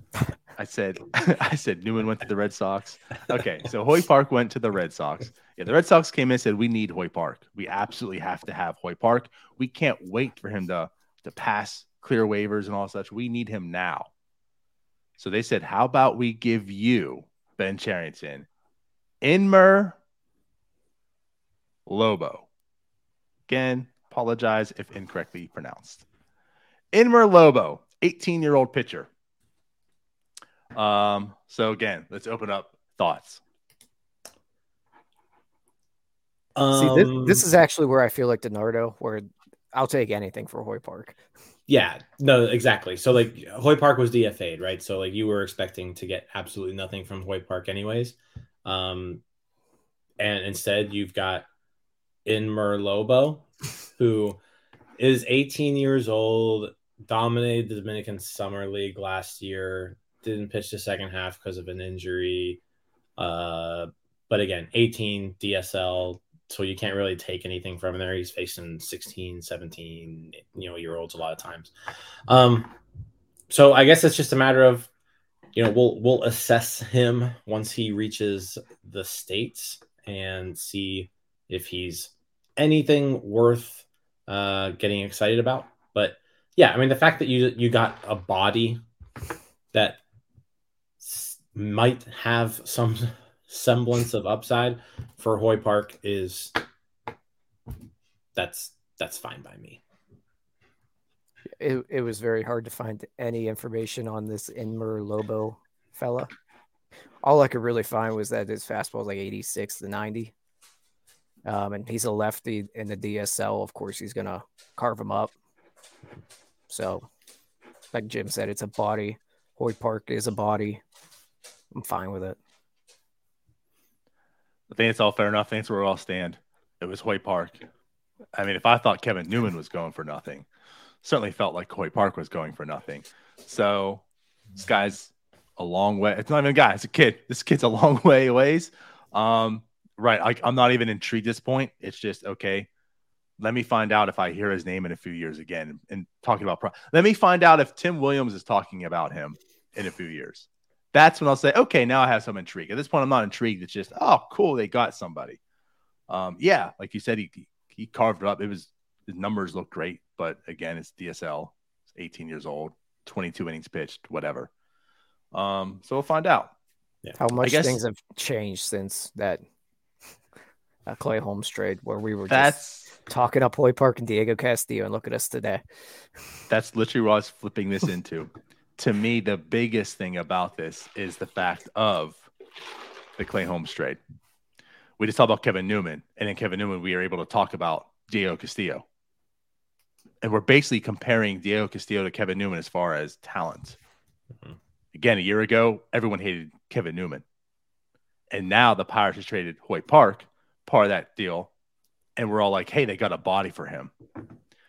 I said, I said Newman went to the Red Sox. Okay, so Hoy Park went to the Red Sox. Yeah, the Red Sox came in and said, we need Hoy Park. We absolutely have to have Hoy Park. We can't wait for him to to pass clear waivers and all such. We need him now. So they said, how about we give you Ben Cherington, Inmer, Lobo. Again, apologize if incorrectly pronounced. Inmer Lobo, 18 year old pitcher. Um, so again, let's open up thoughts. See, this, Um, this is actually where I feel like Donardo, where I'll take anything for Hoy Park. Yeah, no, exactly. So like Hoy Park was DFA'd, right? So like you were expecting to get absolutely nothing from Hoy Park anyways. Um and instead you've got Inmer Lobo, who is 18 years old, dominated the Dominican Summer League last year, didn't pitch the second half because of an injury. Uh but again, 18 DSL, so you can't really take anything from there. He's facing 16, 17, you know, year olds a lot of times. Um, so I guess it's just a matter of, you know, we'll we'll assess him once he reaches the states and see if he's anything worth uh, getting excited about. But yeah, I mean, the fact that you you got a body that might have some semblance of upside for Hoy Park is that's that's fine by me. It, it was very hard to find any information on this Inmer Lobo fella. All I could really find was that his fastball is like 86 to 90. Um, and he's a lefty in the DSL. Of course, he's going to carve him up. So, like Jim said, it's a body. Hoy Park is a body. I'm fine with it. I think it's all fair enough. I think it's where we all stand. It was Hoy Park. I mean, if I thought Kevin Newman was going for nothing, certainly felt like Hoy Park was going for nothing. So this guy's a long way. It's not even a guy, it's a kid. This kid's a long way ways. Um, right. I, I'm not even intrigued at this point. It's just okay. Let me find out if I hear his name in a few years again and talking about. Pro- Let me find out if Tim Williams is talking about him in a few years. That's when I'll say, okay, now I have some intrigue. At this point, I'm not intrigued. It's just, oh, cool, they got somebody. Um, yeah, like you said, he he carved it up. It was his numbers look great, but again, it's DSL. It's 18 years old, 22 innings pitched, whatever. Um, so we'll find out. How much guess- things have changed since that uh, Clay Holmes trade where we were just That's talking up Hoy Park and Diego Castillo, and look at us today. that's literally what I was flipping this into. To me, the biggest thing about this is the fact of the Clay Holmes trade. We just talked about Kevin Newman, and in Kevin Newman, we are able to talk about Diego Castillo. And we're basically comparing Diego Castillo to Kevin Newman as far as talent. Mhm. Again, a year ago, everyone hated Kevin Newman. And now the Pirates has traded Hoy Park, part of that deal. And we're all like, hey, they got a body for him.